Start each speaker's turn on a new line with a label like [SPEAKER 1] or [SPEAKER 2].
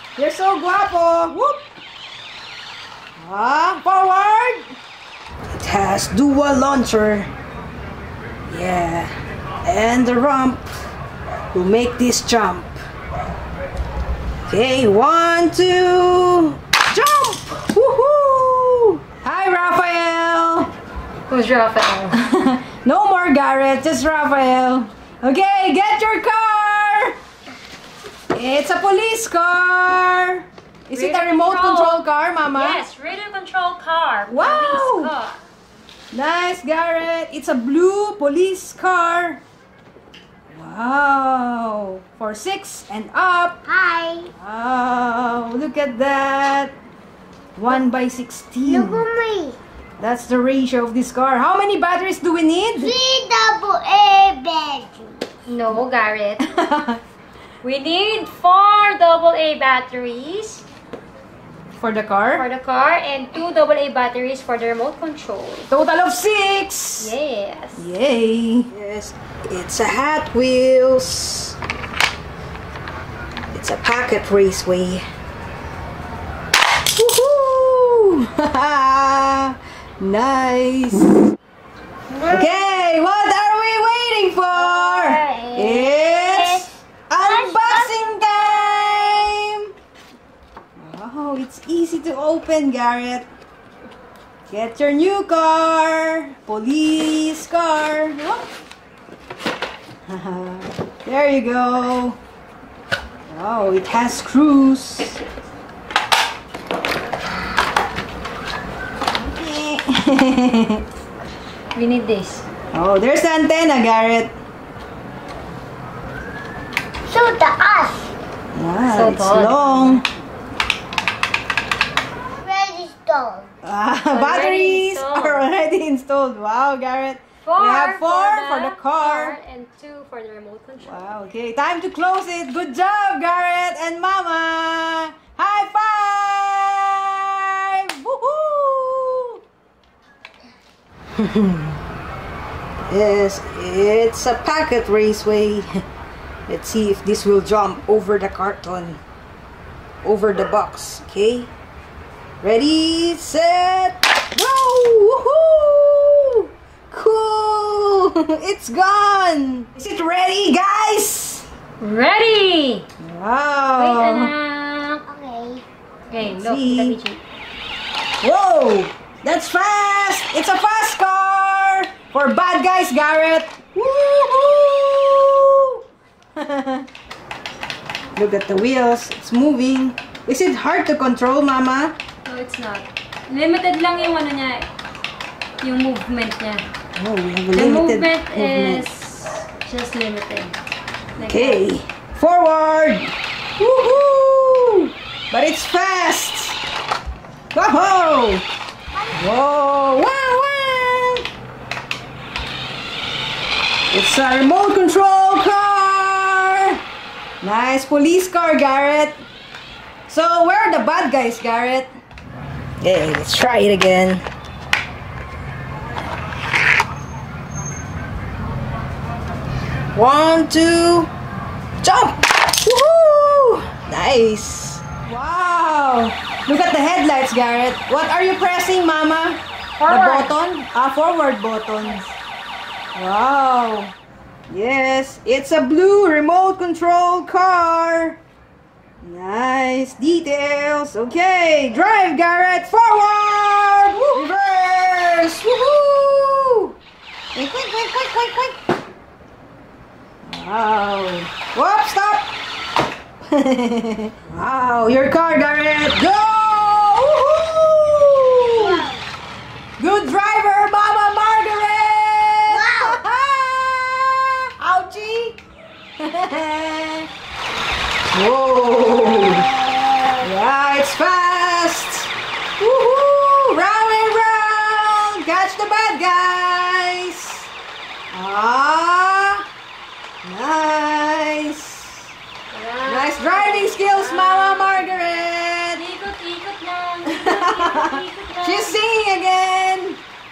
[SPEAKER 1] You're so guapo. Whoop. Ah, forward. It has dual launcher. Yeah. And the ramp will make this jump. Okay, one, two, jump! Woohoo! Hi, Raphael!
[SPEAKER 2] Who's Raphael?
[SPEAKER 1] no more Garrett, just Raphael. Okay, get your car! It's a police car! Is it a remote
[SPEAKER 2] control.
[SPEAKER 1] control car, Mama?
[SPEAKER 2] yes, radio control car.
[SPEAKER 1] Wow.
[SPEAKER 2] Car.
[SPEAKER 1] Nice, Garrett. It's a blue police car. Wow. For six and up.
[SPEAKER 3] Hi.
[SPEAKER 1] Wow. Look at that. One by 16.
[SPEAKER 3] Look at me.
[SPEAKER 1] That's the ratio of this car. How many batteries do we need?
[SPEAKER 3] Three double A battery.
[SPEAKER 2] No, Garrett. we need four AA batteries
[SPEAKER 1] For the car?
[SPEAKER 2] for the car and two AA batteries for the remote control.
[SPEAKER 1] Total of six.
[SPEAKER 2] Yes.
[SPEAKER 1] Yay! Yes, it's a Hot Wheels. It's a pocket raceway. Woohoo! nice. Okay, what are we waiting for? It's unboxing time. Wow, it's easy to open, Garrett. Get your new car. Police car. there you go. Oh, it has screws.
[SPEAKER 2] We need this.
[SPEAKER 1] oh, there's the antenna, Garrett.
[SPEAKER 3] Show the us.
[SPEAKER 1] Ah,
[SPEAKER 2] So
[SPEAKER 1] it's
[SPEAKER 2] tall.
[SPEAKER 1] long.
[SPEAKER 3] Stone.
[SPEAKER 1] Ah, batteries
[SPEAKER 2] installed.
[SPEAKER 1] are already installed. Wow, Garrett.
[SPEAKER 2] Four,
[SPEAKER 1] we have four for the, car.
[SPEAKER 2] and two for the remote control.
[SPEAKER 1] Wow, okay, time to close it. Good job, Garrett and Mama. High five! Woohoo! yes, it's a packet raceway. Let's see if this will jump over the carton, over the box. Okay, ready, set, go! Woohoo! Cool! It's gone! Is it ready, guys?
[SPEAKER 2] Ready!
[SPEAKER 1] Wow!
[SPEAKER 2] Wait.
[SPEAKER 3] Okay.
[SPEAKER 2] Okay,
[SPEAKER 1] Let's
[SPEAKER 2] look,
[SPEAKER 1] see.
[SPEAKER 2] let me check.
[SPEAKER 1] Whoa! That's fast! It's a fast car! For bad guys, Garrett! Woohoo! Look at the wheels. It's moving. Is it hard to control, Mama?
[SPEAKER 2] No, it's not. Limited lang yung ano niya, yung movement niya.
[SPEAKER 1] Oh, we have a
[SPEAKER 2] The
[SPEAKER 1] limited
[SPEAKER 2] movement,
[SPEAKER 1] movement.
[SPEAKER 2] is just limited. Like
[SPEAKER 1] Okay. Forward! Woohoo! But it's fast! Whoa! Whoa! Wow! Wow! It's a remote control car! Nice police car, Garrett. So, where are the bad guys, Garrett? Okay, let's try it again. One, two, jump! Woohoo! Nice! Wow! Look at the headlights, Garrett. What are you pressing, Mama?
[SPEAKER 2] Forward.
[SPEAKER 1] The button? Ah, forward button. Wow! Yes, it's a blue remote control car. Nice details. Okay, drive, Garrett. Forward! Woo! Reverse! Woohoo! Quick, quick, quick, quick, quick, quick. Wow. Whoop, stop. wow, your car, Garrett. Go! Woohoo! Good driver, Mama Margaret! Ouchie! Whoa! Yeah, it's fast! Woohoo! Round and round! Catch the bad guys! Ah! Nice! Nice driving skills, Mama Margaret!
[SPEAKER 2] Ikot, ikot lang. Ikot, ikot lang.
[SPEAKER 1] She's singing again!